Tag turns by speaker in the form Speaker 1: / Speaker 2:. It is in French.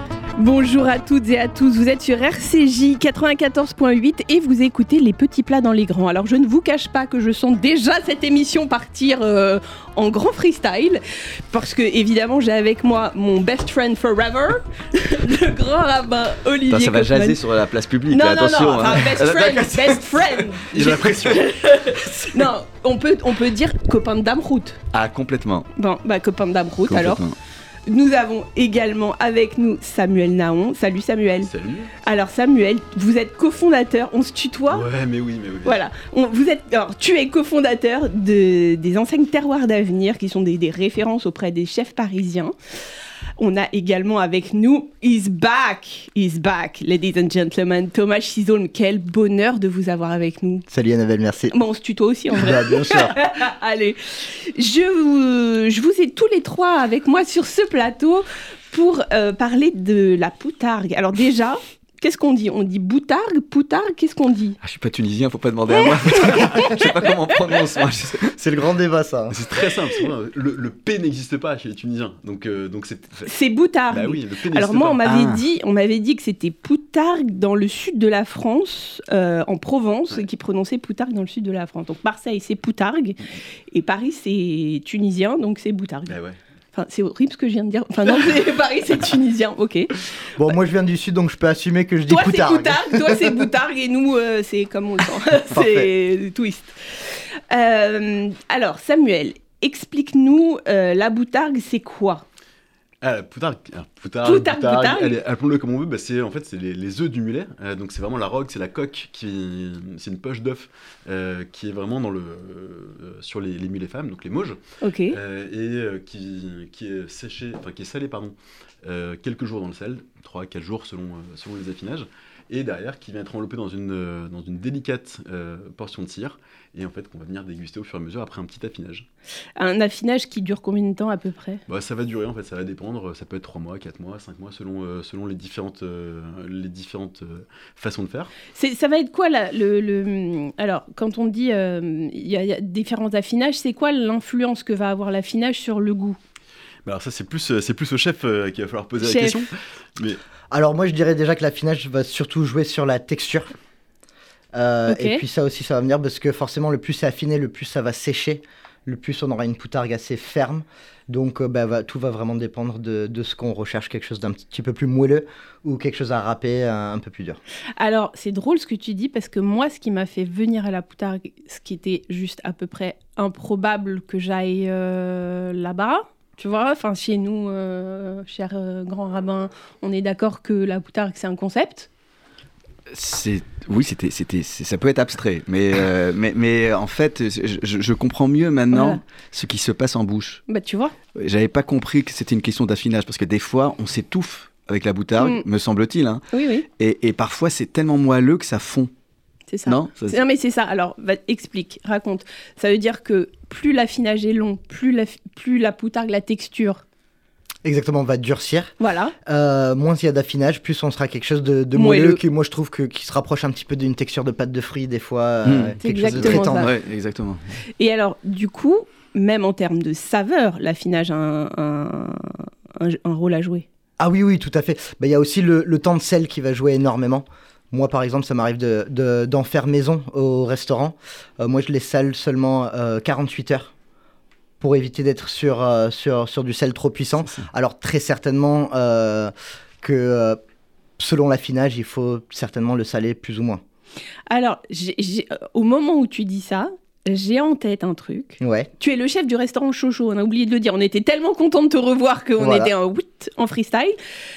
Speaker 1: Bonjour à toutes et à tous, vous êtes sur RCJ 94.8 et vous écoutez Les Petits Plats dans les Grands. Alors je ne vous cache pas que je sens déjà cette émission partir euh, en grand freestyle, parce que évidemment j'ai avec moi mon best friend forever, le grand rabbin Olivier
Speaker 2: Putain, ça va
Speaker 1: Kaufmann.
Speaker 2: jaser sur la place publique,
Speaker 1: Non,
Speaker 2: là,
Speaker 1: non,
Speaker 2: attention.
Speaker 1: non, enfin,
Speaker 2: hein.
Speaker 1: best friend, best friend.
Speaker 2: J'ai l'impression.
Speaker 1: Non, on peut, on peut dire copain de dame route.
Speaker 2: Ah, complètement.
Speaker 1: Bon, bah copain de dame route alors.
Speaker 2: complètement.
Speaker 1: Nous avons également avec nous Samuel Naon. Salut Samuel.
Speaker 3: Salut.
Speaker 1: Alors Samuel, vous êtes cofondateur, on se tutoie
Speaker 3: Ouais, mais oui, mais oui.
Speaker 1: Voilà, On- vous êtes, alors, tu es cofondateur de, des enseignes Terroirs d'Avenir, qui sont des, des références auprès des chefs parisiens. On a également avec nous Is Back, Is Back, ladies and gentlemen, Thomas Chisolm. Quel bonheur de vous avoir avec nous.
Speaker 4: Salut Annabelle, merci.
Speaker 1: Bon, on se tutoie aussi en vrai.
Speaker 4: Bah, bien sûr.
Speaker 1: Allez, je vous, je vous ai tous les trois avec moi sur ce plateau pour euh, parler de la poutargue. Alors déjà, qu'est-ce qu'on dit On dit boutargue, poutargue, qu'est-ce qu'on dit
Speaker 2: Ah, je suis pas tunisien, faut pas demander à moi. je sais pas comment on prononce. moi, je sais-
Speaker 4: C'est le grand débat, ça.
Speaker 3: C'est très simple. c'est vrai, Le, le P n'existe pas chez les Tunisiens. Donc, euh, donc c'est.
Speaker 1: C'est boutargue.
Speaker 3: Bah oui, le P n'existe
Speaker 1: Ah, Alors moi, on
Speaker 3: pas.
Speaker 1: m'avait
Speaker 4: Ah.
Speaker 1: dit, on m'avait dit que c'était Poutargue dans le sud de la France, euh, en Provence, qui prononçait Poutargue dans le sud de la France. Donc Marseille, c'est Poutargue, et Paris, c'est tunisien, donc c'est Boutargue.
Speaker 3: Bah ouais.
Speaker 1: Enfin, c'est horrible ce que je viens de dire. Enfin non, c'est- Paris, c'est tunisien. Ok.
Speaker 4: Bon, moi je viens du sud, donc je peux assumer que je dis
Speaker 1: Toi, c'est
Speaker 4: poutargue.
Speaker 1: Poutargue, toi, c'est Boutargue, et nous, euh, c'est comme on le sent.
Speaker 4: Parfait.
Speaker 1: c'est twist. Euh, alors, Samuel. Explique-nous, euh, la boutargue, c'est quoi
Speaker 3: Ah, la poutargue, alors, poutargue,
Speaker 1: Poutargue,
Speaker 3: poutargue,
Speaker 1: poutargue.
Speaker 3: allez, appelons-le comme on veut, bah, c'est en fait c'est les, les œufs du mulet, Euh, donc c'est vraiment la rogue, c'est la coque, qui, c'est une poche d'œuf euh, qui est vraiment dans le, euh, sur les, les mulets femmes, donc les mauges,
Speaker 1: Ok.
Speaker 3: euh, et euh, qui, qui est séché, enfin qui est salé pardon, euh, quelques jours dans le sel, 3 4 jours selon, euh, selon les affinages, et derrière qui va être enveloppé dans une, euh, dans une délicate euh, portion de cire, et en fait qu'on va venir déguster au fur et à mesure après un petit affinage.
Speaker 1: Un affinage qui dure combien de temps à peu près
Speaker 3: Bah, ça va durer en fait, ça va dépendre, ça peut être 3 mois, 4 mois, 5 mois selon, euh, selon les différentes, euh, les différentes euh, façons de faire.
Speaker 1: C'est- Ça va être quoi là, le, le- Alors, quand on dit euh, il y, a- il y a différents affinages, c'est quoi l'influence que va avoir l'affinage sur le goût
Speaker 3: Bah, alors ça c'est plus, euh, c'est plus au chef euh, qu'il va falloir poser la
Speaker 1: Chef.
Speaker 3: question.
Speaker 4: Alors, moi je dirais déjà que l'affinage va surtout jouer sur la texture. Euh,
Speaker 1: Ok.
Speaker 4: Et puis ça aussi, ça va venir parce que forcément, le plus c'est affiné, le plus ça va sécher, le plus on aura une poutargue assez ferme. Donc, euh, bah, va- tout va vraiment dépendre de, de ce qu'on recherche, quelque chose d'un petit peu plus moelleux ou quelque chose à râper euh, un peu plus dur.
Speaker 1: Alors, c'est drôle ce que tu dis parce que moi, ce qui m'a fait venir à la poutargue, ce qui était juste à peu près improbable que j'aille euh, là-bas. Tu vois, enfin, chez nous, euh, cher euh, grand rabbin, on est d'accord que la poutargue, c'est un concept.
Speaker 2: C'est oui, c'était c'était c'est- ça peut être abstrait, mais euh, mais mais en fait, je, je- je comprends mieux maintenant
Speaker 1: Voilà.
Speaker 2: ce qui se passe en bouche.
Speaker 1: Bah, tu vois.
Speaker 2: J'avais pas compris que c'était une question d'affinage parce que des fois, on s'étouffe avec la boutarde,
Speaker 1: Mm.
Speaker 2: me semble-t-il, hein.
Speaker 1: Oui, oui,
Speaker 2: et, et parfois c'est tellement moelleux que ça fond.
Speaker 1: c'est ça.
Speaker 2: Non, Ça,
Speaker 1: C'est- Non mais c'est ça, alors va- explique, raconte. Ça veut dire que plus l'affinage est long, plus la, plus la poutargue, la texture,
Speaker 4: Exactement, on va durcir.
Speaker 1: voilà.
Speaker 4: Euh, moins il y a d'affinage, plus on sera quelque chose de, de
Speaker 1: Moelleux.
Speaker 4: moelleux, qui moi je trouve que, qui se rapproche un petit peu d'une texture de pâte de fruits des fois,
Speaker 2: Mm.
Speaker 4: euh,
Speaker 1: C'est
Speaker 4: quelque chose de très
Speaker 1: exactement
Speaker 4: tendre.
Speaker 1: ça.
Speaker 2: Ouais, exactement.
Speaker 1: Et alors du coup, même en termes de saveur, l'affinage a un, un- un- un rôle à jouer.
Speaker 4: Ah oui oui tout à fait. Bah, Il y a aussi le, le temps de sel qui va jouer énormément. Moi par exemple ça m'arrive de, de- d'en faire maison au restaurant. Euh, moi je les sale seulement euh, 48 heures pour éviter d'être sur, euh, sur, sur du sel trop puissant.
Speaker 2: C'est ça.
Speaker 4: Alors très certainement euh, que euh, selon l'affinage il faut certainement le saler plus ou moins.
Speaker 1: Alors j'ai- j'ai- euh, au moment où tu dis ça, j'ai en tête un truc.
Speaker 4: Ouais.
Speaker 1: Tu es le chef du restaurant Chocho, on a oublié de le dire. On était tellement contents de te revoir qu'on
Speaker 4: Voilà.
Speaker 1: était en, wit- en freestyle.